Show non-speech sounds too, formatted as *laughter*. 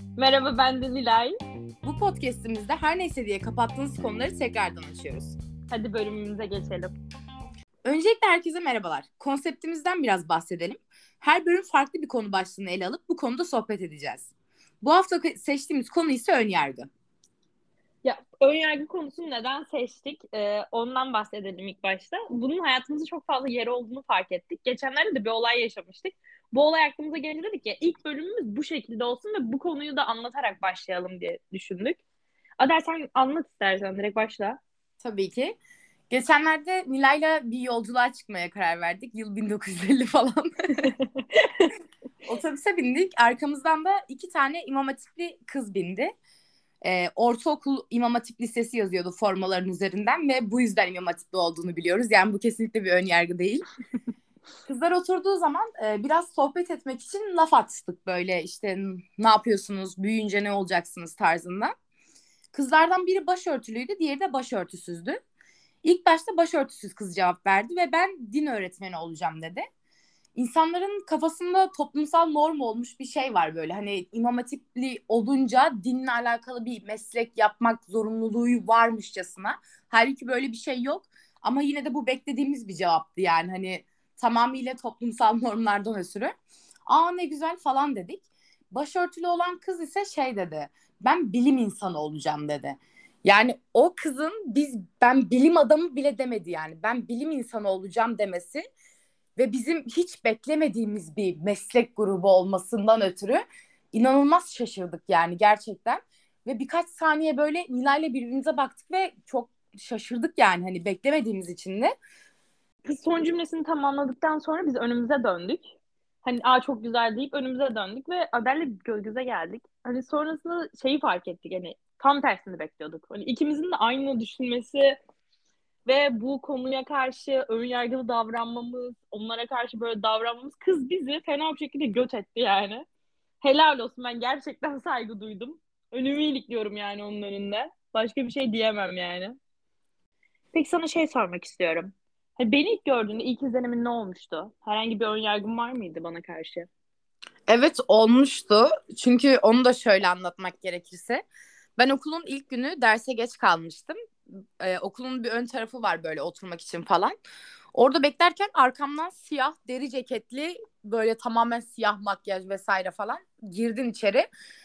Merhaba ben de Nilay. Bu podcastimizde her neyse diye kapattığınız konuları tekrardan açıyoruz. Hadi bölümümüze geçelim. Öncelikle herkese merhabalar. Konseptimizden biraz bahsedelim. Her bölüm farklı bir konu başlığını ele alıp bu konuda sohbet edeceğiz. Bu hafta seçtiğimiz konu ise önyargı. Ya önyargı konusunu neden seçtik? Ee, ondan bahsedelim ilk başta. Bunun hayatımızda çok fazla yeri olduğunu fark ettik. Geçenlerde de bir olay yaşamıştık. Bu olay aklımıza gelince dedik ki ilk bölümümüz bu şekilde olsun ve bu konuyu da anlatarak başlayalım diye düşündük. Adel sen anlat istersen direkt başla. Tabii ki. Geçenlerde Nilay'la bir yolculuğa çıkmaya karar verdik. Yıl 1950 falan. *laughs* Otobüse bindik. Arkamızdan da iki tane imam hatipli kız bindi. Ee, ortaokul imam hatip lisesi yazıyordu formaların üzerinden ve bu yüzden imam hatipli olduğunu biliyoruz. Yani bu kesinlikle bir ön yargı değil. *laughs* Kızlar oturduğu zaman e, biraz sohbet etmek için laf attık böyle işte ne yapıyorsunuz, büyüyünce ne olacaksınız tarzında. Kızlardan biri başörtülüydü, diğeri de başörtüsüzdü. İlk başta başörtüsüz kız cevap verdi ve ben din öğretmeni olacağım dedi. İnsanların kafasında toplumsal norm olmuş bir şey var böyle. Hani imam hatipli olunca dinle alakalı bir meslek yapmak zorunluluğu varmışçasına. Halbuki böyle bir şey yok. Ama yine de bu beklediğimiz bir cevaptı yani hani tamamıyla toplumsal *laughs* normlardan ötürü. Aa ne güzel falan dedik. Başörtülü olan kız ise şey dedi. Ben bilim insanı olacağım dedi. Yani o kızın biz ben bilim adamı bile demedi yani. Ben bilim insanı olacağım demesi ve bizim hiç beklemediğimiz bir meslek grubu olmasından ötürü inanılmaz şaşırdık yani gerçekten. Ve birkaç saniye böyle Nilay'la birbirimize baktık ve çok şaşırdık yani hani beklemediğimiz için de. Kız son cümlesini tamamladıktan sonra biz önümüze döndük. Hani aa çok güzel deyip önümüze döndük ve Adel'le göz göze geldik. Hani sonrasında şeyi fark ettik hani tam tersini bekliyorduk. Hani ikimizin de aynı düşünmesi ve bu konuya karşı ön yargılı davranmamız, onlara karşı böyle davranmamız kız bizi fena bir şekilde göt etti yani. Helal olsun ben gerçekten *laughs* saygı duydum. Önümü ilikliyorum yani onun önünde. Başka bir şey diyemem yani. Peki sana şey sormak istiyorum. Hani beni ilk gördüğünde ilk izlenimin ne olmuştu? Herhangi bir ön yargın var mıydı bana karşı? Evet olmuştu. Çünkü onu da şöyle anlatmak gerekirse. Ben okulun ilk günü derse geç kalmıştım. Ee, okulun bir ön tarafı var böyle oturmak için falan. Orada beklerken arkamdan siyah deri ceketli böyle tamamen siyah makyaj vesaire falan girdin içeri.